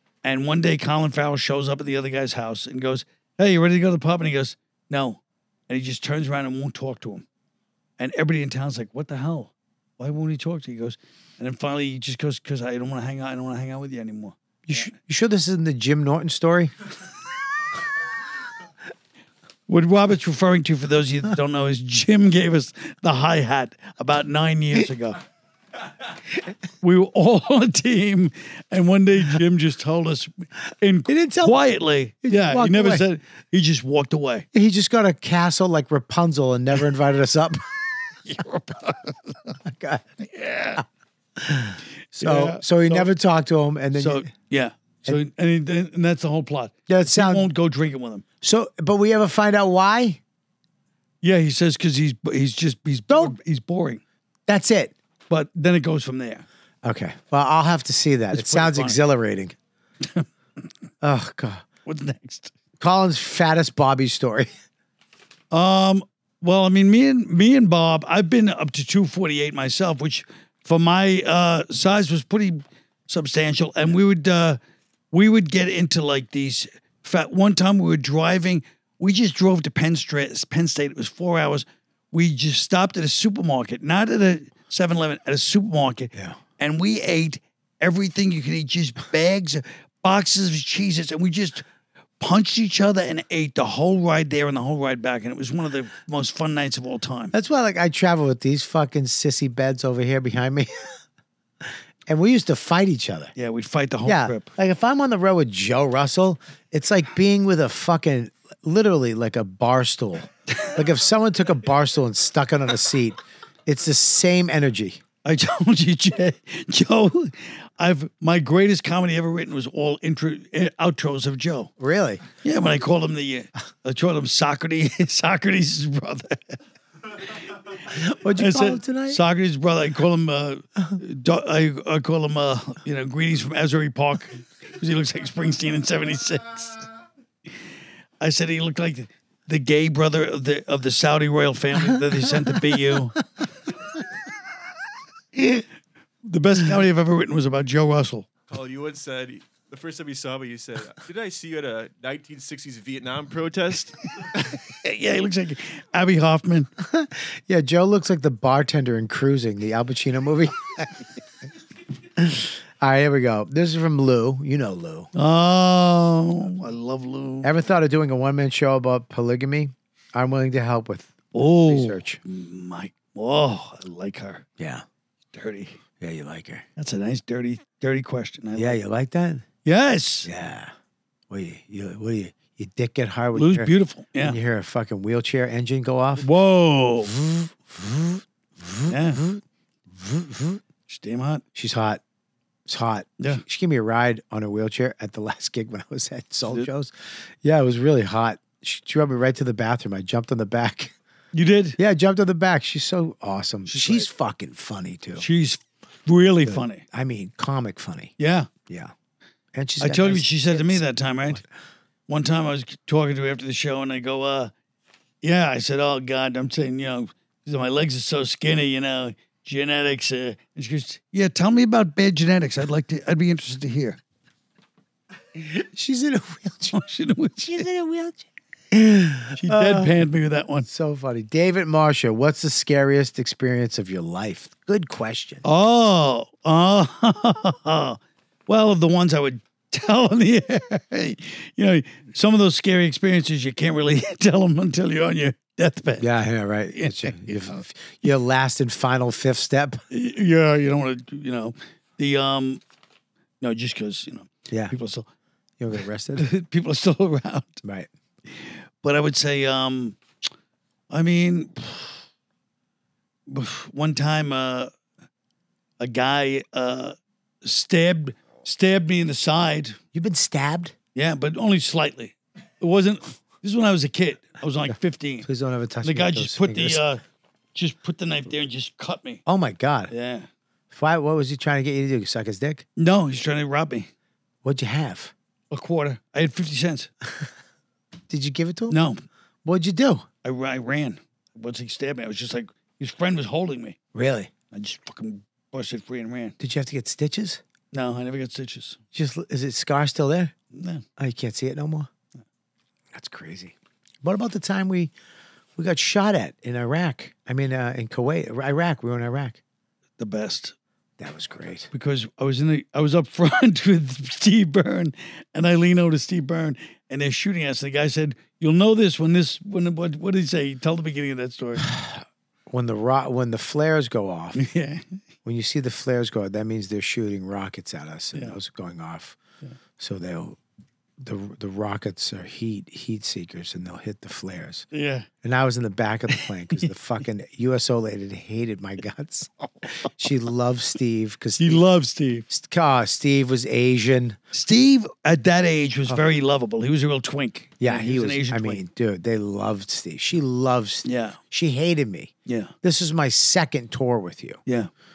And one day, Colin Farrell shows up at the other guy's house and goes, "Hey, you ready to go to the pub?" And he goes, "No," and he just turns around and won't talk to him. And everybody in town's like, "What the hell? Why won't he talk to you?" He goes, and then finally he just goes, "Cause I don't want to hang out. I don't want to hang out with you anymore." You, sh- you sure this isn't the Jim Norton story? What Robert's referring to, for those of you that don't know, is Jim gave us the hi hat about nine years ago. we were all on a team, and one day Jim just told us, in He didn't tell- quietly. He just yeah, he walked never away. said. He just walked away. He just got a castle like Rapunzel and never invited us up. God. Yeah. So Yeah. so he So- never talked to him, and then So you- yeah. So and, and, and that's the whole plot. Yeah, it He sound- won't go drinking with him. so but we ever find out why? Yeah, he says because he's he's just he's bored, Don't- he's boring. That's it. But then it goes from there. Okay. Well, I'll have to see that. It's it pretty sounds funny. exhilarating. oh God, What's next? Colin's fattest Bobby story. Um. Well, I mean, me and me and Bob, I've been up to two forty eight myself, which for my uh, size was pretty substantial. And we would uh, we would get into like these. Fat. One time we were driving, we just drove to Penn State. Penn State. It was four hours. We just stopped at a supermarket, not at a 7-Eleven, at a supermarket. Yeah. And we ate everything you could eat, just bags, of- boxes of cheeses, and we just punched each other and ate the whole ride there and the whole ride back, and it was one of the most fun nights of all time. That's why, like, I travel with these fucking sissy beds over here behind me, and we used to fight each other. Yeah, we'd fight the whole yeah, trip. like if I'm on the road with Joe Russell, it's like being with a fucking literally like a bar stool. like if someone took a bar stool and stuck it on a seat, it's the same energy. I told you, Jay, Joe. I've my greatest comedy ever written was all intro eh, outros of Joe. Really? Yeah, when I called him the, uh, I called him Socrates, Socrates' brother. What'd you I call him said tonight? Socrates' brother. I call him, uh, do- I, I call him, uh, you know, greetings from Asbury Park because he looks like Springsteen in '76. I said he looked like the gay brother of the of the Saudi royal family that they sent to BU. the best comedy I've ever written was about Joe Russell. Colin, you once said the first time you saw me, you said, "Did I see you at a 1960s Vietnam protest?" Yeah, he looks like Abby Hoffman. yeah, Joe looks like the bartender in Cruising, the Al Pacino movie. All right, here we go. This is from Lou. You know Lou. Oh, I love Lou. Ever thought of doing a one man show about polygamy? I'm willing to help with Oh, research. my. Whoa, I like her. Yeah. Dirty. Yeah, you like her. That's a nice, dirty, dirty question. I Yeah, like- you like that? Yes. Yeah. What you, you what do you you dick get hard when you Lou's hear- beautiful. when Yeah. you hear a fucking wheelchair engine go off? Whoa. yeah. Steam hot. She's hot. It's hot. Yeah. She, she gave me a ride on her wheelchair at the last gig when I was at Soul Did- Shows. Yeah, it was really hot. She drove me right to the bathroom. I jumped on the back. You did? Yeah, I jumped on the back. She's so awesome. She's, great. fucking funny too. She's really funny. I mean, comic funny. Yeah. Yeah. And she's I got told you nice- what she said to me that time, right? One time I was talking to her after the show and I go, uh, yeah, I said, oh God, I'm saying, you know, my legs are so skinny, you know, genetics. Uh, and she goes, yeah, tell me about bad genetics. I'd like to, I'd be interested to hear. she's in a wheelchair. She knew what she, she's in a wheelchair. she deadpanned me with that one. So funny. David Marsha, what's the scariest experience of your life? Good question. Oh, oh, well, of the ones I would tell on the air, you know, some of those scary experiences you can't really tell them until you're on your deathbed. Yeah, yeah, right. It's your, your, your last and final fifth step. yeah, you don't want to, you know, the um, no, just because you know Yeah. people are still You'll get arrested. people are still around. right. But I would say, um, I mean, one time, uh, a guy uh stabbed stabbed me in the side. You've been stabbed? Yeah, but only slightly. It wasn't. This is when I was a kid. I was like 15. Please don't ever touch The me guy with just those put fingers. the uh, just put the knife there and just cut me. Oh my God. Yeah. Why, what was he trying to get you to do? Suck his dick? No, he's trying to rob me. What'd you have? A quarter. I had 50 cents. Did you give it to him? No, What'd you do? I, ra- I ran. Once he stabbed me, I was just like, his friend was holding me. Really? I just fucking busted free and ran. Did you have to get stitches? No, I never got stitches. Just is it scar still there? No. Oh, you can't see it no more. That's crazy. What about the time we we got shot at in Iraq? I mean, uh, in Kuwait, Iraq. We were in Iraq. The best. That was great. because I was in the I was up front with Steve Byrne and I lean over to Steve Byrne and they're shooting us. And the guy said, You'll know this when this when what what did he say? Tell the beginning of that story. When the ro- when the flares go off, yeah. when you see the flares go, off, that means they're shooting rockets at us, and Yeah. those are going off. So they'll the the rockets are heat heat seekers, and they'll hit the flares. Yeah. And I was in the back of the plane because the fucking USO lady hated my guts. She loved Steve because He loves Steve. Steve was Asian. Steve at that age was very lovable. He was a real twink. Yeah, he, was. an Asian I twink. mean, dude, they loved Steve. She loved Steve. Yeah. She hated me. Yeah. This is my second tour with you. Yeah.